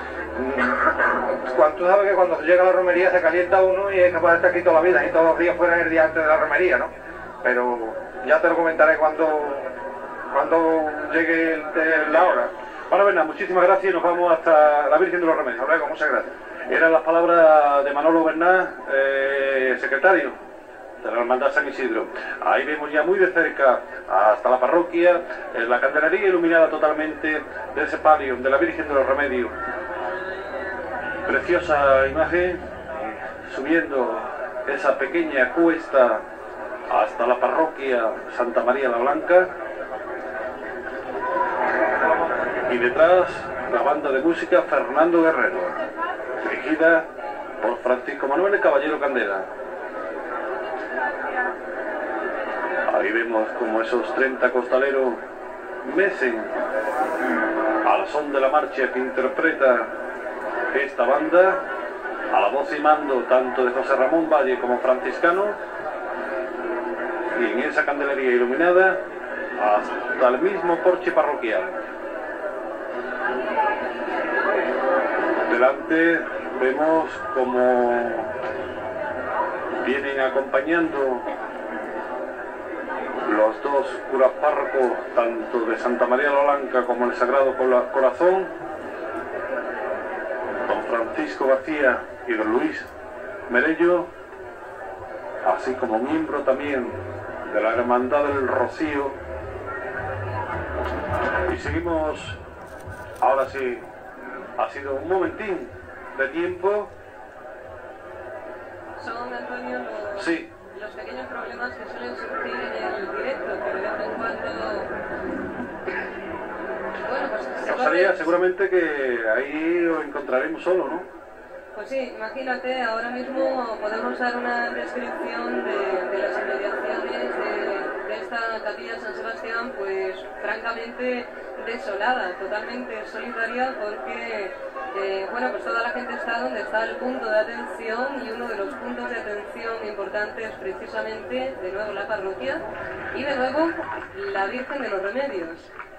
Mm, Cuando, tú sabes que cuando llega la romería se calienta uno y es capaz de estar aquí toda la vida y todos los días fuera el día antes de la romería, ¿no? Pero ya te lo comentaré cuando, cuando llegue el- el- la hora. Bueno, venga, muchísimas gracias y nos vamos hasta la Virgen de los Remedios. Luego, muchas gracias. Eran las palabras de Manolo Bernal, eh, secretario de la Hermandad San Isidro. Ahí vemos ya muy de cerca hasta la parroquia, eh, la candelería iluminada totalmente de ese palio de la Virgen de los Remedios. Preciosa imagen, subiendo esa pequeña cuesta hasta la parroquia Santa María la Blanca. Y detrás la banda de música Fernando Guerrero, dirigida por Francisco Manuel Caballero Candela. Ahí vemos como esos 30 costaleros mecen al son de la marcha que interpreta esta banda, a la voz y mando tanto de José Ramón Valle como franciscano, y en esa candelería iluminada hasta el mismo porche parroquial. Delante vemos como vienen acompañando los dos curas párrocos, tanto de Santa María la Blanca como el Sagrado Cora- Corazón, don Francisco García y don Luis Merello, así como miembro también de la Hermandad del Rocío. Y seguimos, ahora sí, ha sido un momentín de tiempo. Son, Antonio, los, Sí. los pequeños problemas que suelen surgir en el directo, que de vez en cuando... Bueno, pues se Pasaría seguramente que ahí os encontraremos solo, ¿no? Pues sí, imagínate, ahora mismo podemos dar una descripción de, las inmediaciones de, esta capilla San Sebastián, pues francamente desolada, totalmente solitaria, porque eh, bueno, pues toda la gente está donde está el punto de atención y uno de los puntos de atención importantes es precisamente de nuevo la parroquia y de nuevo la Virgen de los Remedios.